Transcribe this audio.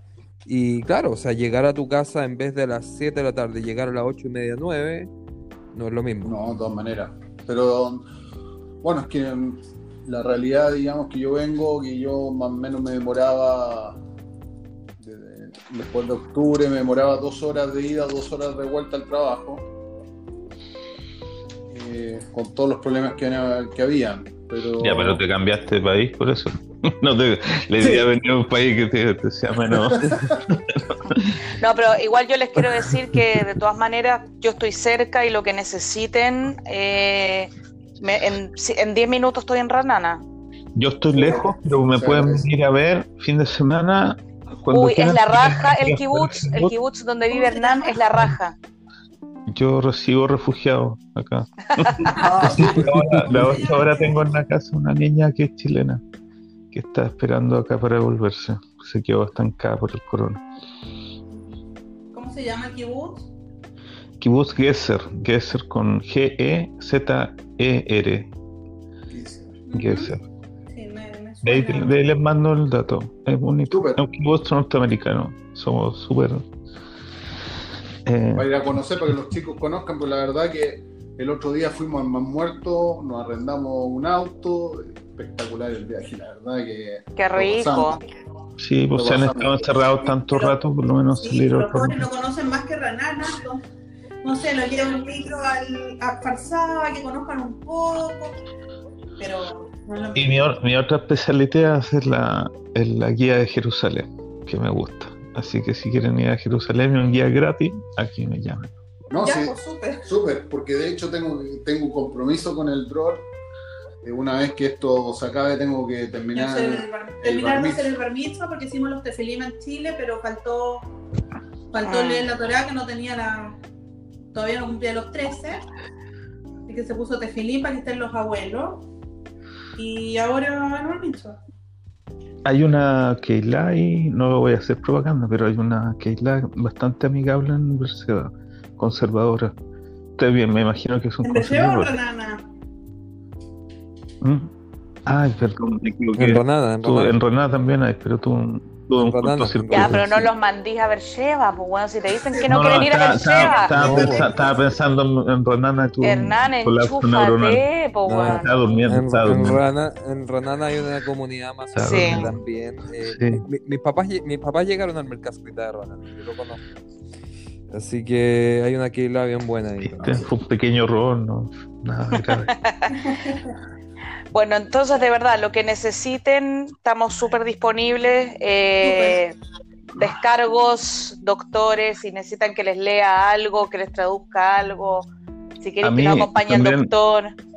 Y claro, o sea, llegar a tu casa en vez de a las 7 de la tarde, llegar a las 8 y media, 9, no es lo mismo. No, de todas maneras. Pero bueno, es que la realidad, digamos, que yo vengo, que yo más o menos me demoraba, desde- después de octubre, me demoraba dos horas de ida, dos horas de vuelta al trabajo, eh, con todos los problemas que, que habían. Pero, Ya, pero te cambiaste de país por eso. No te, le diría venir a un país que te, te sea menos. No, pero igual yo les quiero decir que de todas maneras yo estoy cerca y lo que necesiten, eh, me- en si- en 10 minutos estoy en Ranana. Yo estoy lejos, pero me Sí, pueden sí. venir a ver fin de semana. cuando Uy, es la raja, el kibutz, el kibutz donde vive Hernán es la raja. Yo recibo refugiados acá. Ah, ahora- ahora tengo en la casa una niña que es chilena, que está esperando acá para devolverse. Se quedó estancada por el corona. ¿Cómo se llama el kibutz? Kibbutz Gesser, Gesser con G-E-Z-E-R. Gesser. De ahí, de ahí les mando el dato. Es bonito. Súper. Es un kibbutz norteamericano. Somos súper. eh, para ir a conocer, para que los chicos conozcan, pero la verdad que el otro día fuimos al Más Muerto, nos arrendamos un auto, espectacular el viaje, la verdad que... Qué rico. sí, pues se han estado encerrados tanto rato, por lo menos Sí, salieron. los pobres no conocen más que Ranana. No, no sé, lo llevan un micro al, a Farsaba, que conozcan un poco. Pero no es lo Y mi, or- mi otra especialidad es la, es la guía de Jerusalén, que me gusta. Así que si quieren ir a Jerusalén y un guía gratis, aquí me llaman. No, Ya, sí, pues súper. súper, porque de hecho tengo, tengo un compromiso con el DROR. Eh, Una vez que esto se acabe, tengo que terminar. hacer el bar- el Terminar bar de hacer mitzvah. el bar mitzvah porque hicimos los tefilim en Chile, pero faltó, faltó Ah. leer la Torah que no tenía la. Todavía no cumplía los 13. Así que se puso tefilim para que estén los abuelos. Y ahora bar mitzvah. Hay una Keilah y no voy a hacer propaganda, pero hay una Keilah bastante amigable en Berseba, conservadora. Usted bien, me imagino que es un ¿En conservador. ¿Mm? Ay, perdón, me equivoqué. En Ronada, en Ronada también hay, pero tú, un. Ya, pero no los mandís a Beersheba, pues bueno, si te dicen que no, No, quieren no, ir a estaba- Beersheba. estaba No, pensa- pues. estaba pensando en, en Ronana y tú. Hernán, enchúfate, pues No, bueno. Durmiendo, En, estaba en durmiendo. Rana- en Ranana hay una comunidad más. Sí. también. eh, Sí. mi- mis, papás, lle- mis papás llegaron al mercado de Ranana, yo lo conozco. Así que hay una Keila bien buena ahí. Fue un pequeño error, no, nada grave. Bueno, entonces de verdad, lo que necesiten, estamos súper disponibles. eh, descargos, doctores, si necesitan que les lea algo, que les traduzca algo, si quieren que nos acompañe el doctor.